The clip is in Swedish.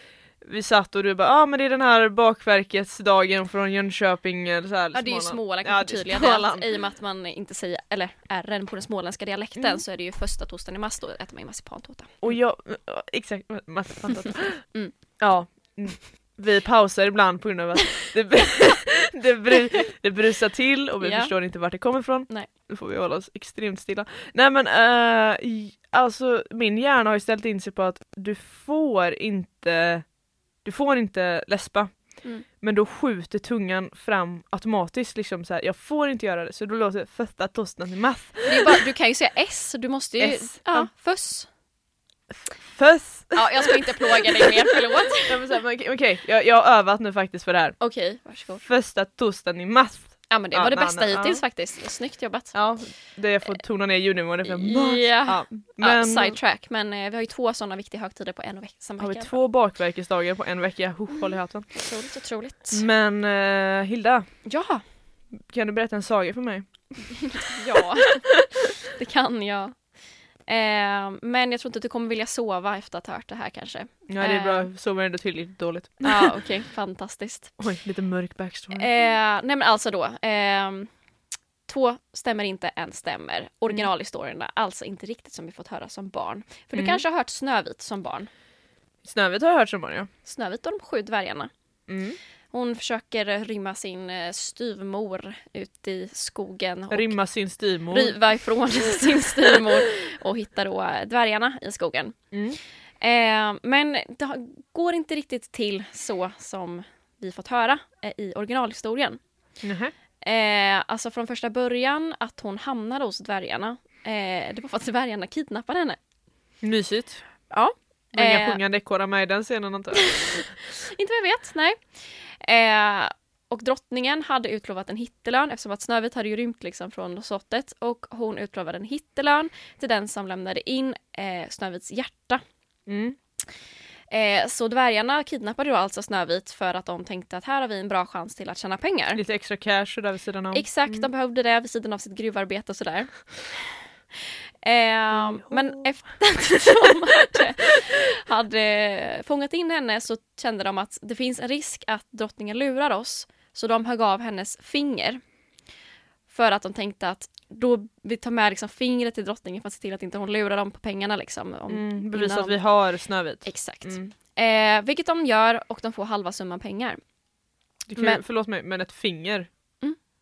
vi satt och du bara ja ah, men det är den här bakverkets dagen från Jönköping eller så här, ja det är ju Småland." Småland, Ja, kan det är förtydliga Småland. det. I och med att man inte säger, eller r på den småländska dialekten Mm. så är det ju första torsdagen i mars då äter man ju marsipantårta. Och jag, ja, exakt, man fattar. Mm. Ja, mm. vi pausar ibland på grund av att det, det, bru, det brusar till och vi Ja. förstår inte vart det kommer ifrån. Nej. Nu får vi hålla oss extremt stilla. Nej men eh, j- alltså min hjärna har ju ställt in sig på att du får inte, du får inte läspa. Mm. Men då skjuter tungan fram automatiskt liksom så här. jag får inte göra det så då låter fetta tosten i mass. Det är bara, du kan ju säga S, du måste ju... S, ja. Ja, fuss. Fuss! Ja, jag ska inte plåga dig mer, förlåt. Ja, men så här, men Okej, okej, jag, jag har övat nu faktiskt för det här. Okej, varsågod. första torsdagen i mars. Ja men det Ja, var det nej, bästa nej, hittills ja. faktiskt. Snyggt jobbat. Ja, det jag får tona ner ljudnivån för mars. Ja. Ja, Ja, men side track, men eh, vi har ju två sådana viktiga högtider på en och veck- samma har vi vecka. två bakverkesdagar på en vecka? Ho, håll i hatten. Mm. Otroligt, otroligt. Men eh, Hilda, Ja, Kan du berätta en saga för mig? Ja, det kan jag. Eh, men jag tror inte att du kommer vilja sova efter att ha hört det här kanske. Nej det är bra, Eh. jag sover ändå tillräckligt dåligt. Ja, okej, fantastiskt. Oj, lite mörk backstory. Eh, nej men alltså då. ehm, två stämmer inte, en stämmer. Originalhistorierna, alltså inte riktigt som vi fått höra som barn. För du Mm. kanske har hört Snövit som barn. Snövit har jag hört som barn ja. Snövit och de sju dvärgarna. Mm. Hon försöker eh, rymma sin eh, styvmor ut i skogen. Och Rimma sin styvmor. riva ifrån sin styvmor och hitta då eh, dvärgarna i skogen. Mm. Eh, men det har- går inte riktigt till så som vi fått höra eh, i originalhistorien. Nähä. Eh, alltså från första början att hon hamnade hos dvärgarna. Eh, det var för att dvärgarna kidnappade henne. Mysigt. Ja. Men inga Eh. sjungande ekorrar med i den scenen antar jag. Inte vad jag vet, nej. Eh, och drottningen hade utlovat en hittelön eftersom att Snövit hade ju rymt liksom från slottet och hon utlovade en hittelön till den som lämnade in eh, Snövits hjärta. Mm. Eh, så dvärgarna kidnappade då alltså Snövit för att de tänkte att här har vi en bra chans till att tjäna pengar. Lite extra cash och där vid sidan om. Exakt, de behövde det vid sidan av sitt gruvarbete och sådär. Eh, men efter att de hade, hade fångat in henne så kände de att det finns en risk att drottningen lurar oss. Så de högg av hennes finger. För att de tänkte att då vi tar med liksom fingret till drottningen för att se till att inte hon lurar dem på pengarna. Liksom, om, Mm. Bevisa innan att de- vi har Snövit. Exakt. Mm. Eh, vilket de gör och de får halva summan pengar. Det kan Men- ju, förlåt mig, men ett finger. Mm.